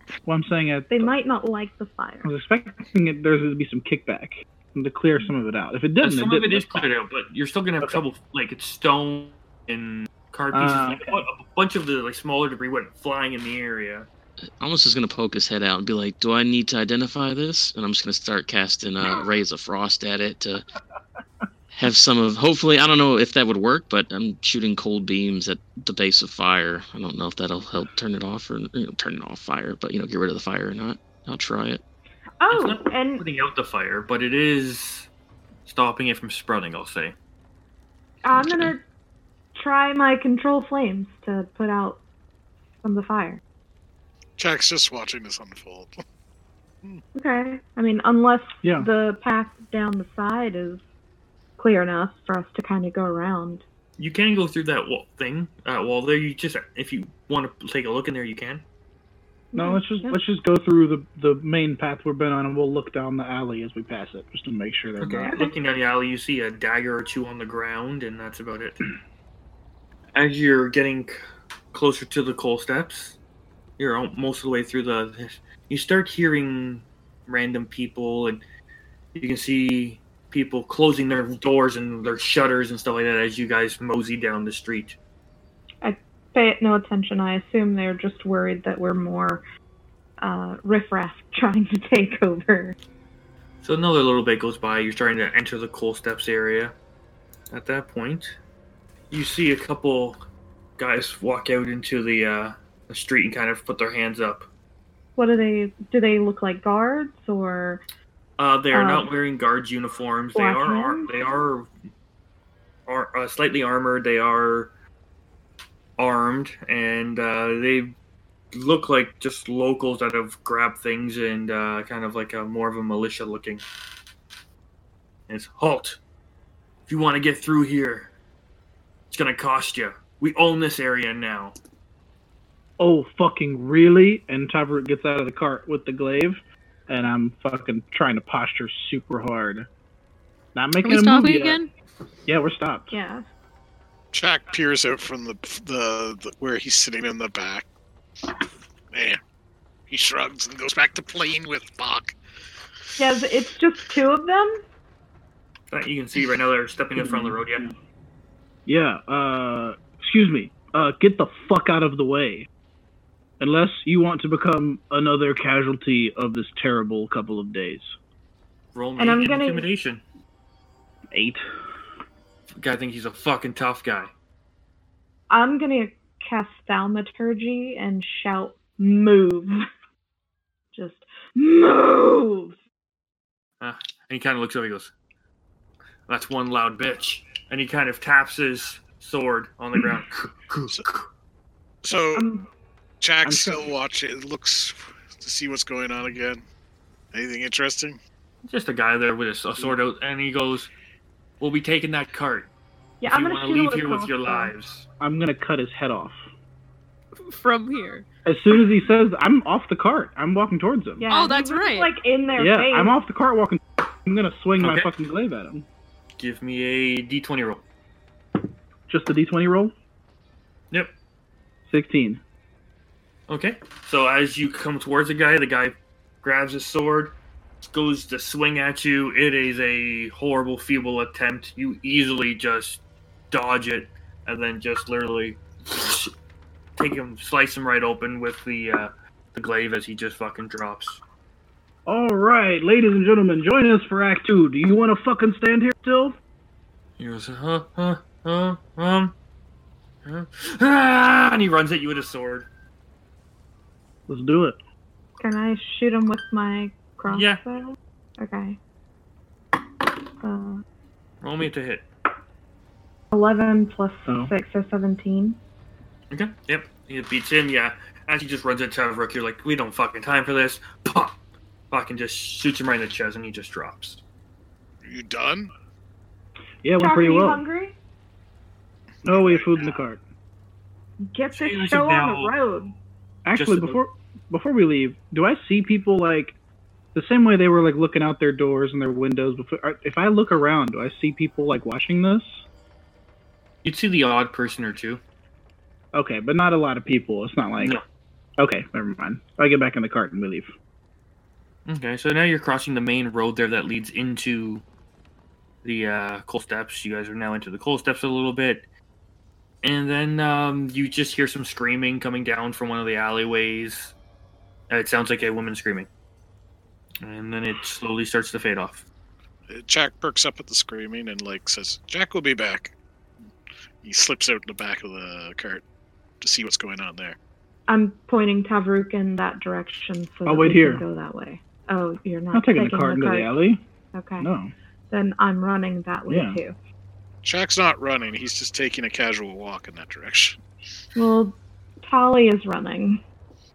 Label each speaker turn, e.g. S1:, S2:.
S1: Well, I'm saying it.
S2: They
S3: Oh.
S2: might not like the fire.
S1: I was expecting it, there's going to be some kickback and to clear some of it out. If it
S4: And
S1: didn't,
S4: some
S1: it
S4: of
S1: didn't.
S4: it is
S1: That's fine.
S4: cleared out, but you're still gonna have
S1: Okay.
S4: trouble. Like it's stone and card
S1: Ah,
S4: pieces. like,
S1: okay.
S4: A bunch of the like smaller debris went flying in the area.
S5: Almost is gonna poke his head out and be like, "Do I need to identify this?" And I'm just gonna start casting uh, rays of frost at it to have some of. Hopefully, I don't know if that would work, but I'm shooting cold beams at the base of fire. I don't know if that'll help turn it off or you know, turn it off fire, but you know, get rid of the fire or not. I'll try it.
S2: Oh,
S4: It's not
S2: and
S4: putting out the fire, but it is stopping it from sprouting, I'll say.
S2: I'm gonna try my control flames to put out from the fire.
S6: Jack's just watching this unfold.
S2: Okay. I mean, unless
S1: Yeah.
S2: the path down the side is clear enough for us to kind of go around.
S4: You can go through that wall thing, uh, wall there. You just, if you want to take a look in there, you can.
S1: No,
S2: Yeah,
S1: let's just
S2: yeah.
S1: let's just go through the the main path we've been on, and we'll look down the alley as we pass it, just to make sure they're not.
S4: Looking down the alley, you see a dagger or two on the ground, and that's about it. As you're getting c- closer to the coal steps, you're al- most of the way through the. You start hearing random people, and you can see people closing their doors and their shutters and stuff like that as you guys mosey down the street.
S2: Pay it no attention. I assume they're just worried that we're more uh, riffraff trying to take over.
S4: So another little bit goes by. You're starting to enter the coal steps area. At that point, you see a couple guys walk out into the, uh, the street and kind of put their hands up.
S2: What do they? Do they look like guards or?
S4: Uh, they are
S2: Uh,
S4: not wearing guards uniforms. They
S2: black
S4: are ar-
S2: men?
S4: they are are uh, slightly armored. They are armed, and uh, they look like just locals that have grabbed things and uh, kind of like a more of a militia looking. It's halt. If you want to get through here, it's gonna cost you. We own this area now.
S1: Oh, fucking really? And Tavrut gets out of the cart with the glaive, and I'm fucking trying to posture super hard. Not
S3: Are
S1: making a
S3: we
S1: move
S3: stopping
S1: yet.
S3: again?
S1: Yeah, we're stopped.
S2: Yeah.
S6: Jack peers out from the, the the where he's sitting in the back. Man, he shrugs and goes back to playing with Bach.
S2: Yeah. It's just two of them.
S4: That Uh, you can see right now they're stepping in front of the road. Yeah.
S1: Yeah. Uh, excuse me. Uh, get the fuck out of the way. Unless you want to become another casualty of this terrible couple of days.
S4: Roll me
S2: And I'm gonna-
S4: intimidation.
S1: Eight.
S4: Guy thinks he's a fucking tough guy.
S2: I'm gonna cast thaumaturgy and shout move. Just move.
S4: And he kind of looks over. He goes, "That's one loud bitch." And he kind of taps his sword on the ground.
S6: So
S2: Um,
S1: I'm
S6: Jack's
S1: so-
S6: still watching. Looks to see what's going on again. Anything interesting?
S4: Just a guy there with a, s- a sword out, and he goes, "We'll be taking that cart.
S2: yeah,
S4: if
S2: I'm
S4: you
S2: gonna
S4: want
S2: shoot
S4: to
S2: him
S4: leave
S2: a
S4: here with your
S2: crossbow.
S4: lives."
S1: I'm gonna cut his head off.
S3: From here.
S1: As soon as he says, I'm off the cart. I'm walking towards him.
S2: Yeah,
S3: Oh, that's
S2: he was,
S3: right.
S2: Like in their
S1: Yeah,
S2: face.
S1: I'm off the cart walking. I'm gonna swing my
S4: Okay.
S1: fucking glaive at him.
S4: Give me a d20 roll.
S1: Just a d20 roll.
S4: Yep.
S1: 16.
S4: Okay. So as you come towards the guy, the guy grabs his sword, goes to swing at you. It is a horrible, feeble attempt. You easily just dodge it, and then just literally take him, slice him right open with the uh, the glaive as he just fucking drops.
S1: All right, ladies and gentlemen, join us for Act Two. Do you want to fucking stand here still?
S4: He goes, huh, huh, huh, um, huh, ah, and he runs at you with a sword.
S1: Let's do it.
S2: Can I shoot him with my crossbow?
S4: Yeah.
S2: Okay. Uh,
S4: Roll me to hit.
S2: 11 plus
S1: Oh.
S2: 6 or 17.
S4: Okay. Yep. He beats him. Yeah. As he just runs into Tavrook, you're like, we don't fucking time for this. Pop. Fucking just shoots him right in the chest, and he just drops.
S6: Are you done?
S1: Yeah, we're
S2: Doc,
S1: pretty
S2: are you
S1: well.
S2: hungry?
S1: No, we have food in the cart.
S2: Get this
S4: Sailors
S2: show
S4: are
S2: on
S4: now-
S2: the road.
S1: Actually,
S4: about-
S1: before before we leave, do I see people like the same way they were like looking out their doors and their windows? Before, are- if I look around, do I see people like watching this?
S4: You'd see the odd person or two.
S1: Okay, but not a lot of people. It's not like.
S4: No.
S1: Okay, never mind. I get back in the cart and we leave.
S4: Okay. So now you're crossing the main road there that leads into the uh, coal steps. You guys are now into the coal steps a little bit, and then um, you just hear some screaming coming down from one of the alleyways. Uh, It sounds like a woman screaming, and then it slowly starts to fade off.
S6: Uh, Jack perks up at the screaming and like says, "Jack will be back." He slips out the back of the cart to see what's going on there.
S2: I'm pointing Tavruk in that direction so
S1: I'll
S2: that
S1: wait
S2: we
S1: here.
S2: can go that way. Oh, you're not
S1: Not taking the
S2: taking
S1: cart into the alley.
S2: Okay.
S1: No.
S2: Then I'm running that way
S1: Yeah.
S2: too.
S6: Jack's not running; he's just taking a casual walk in that direction.
S2: Well, Tolly is running.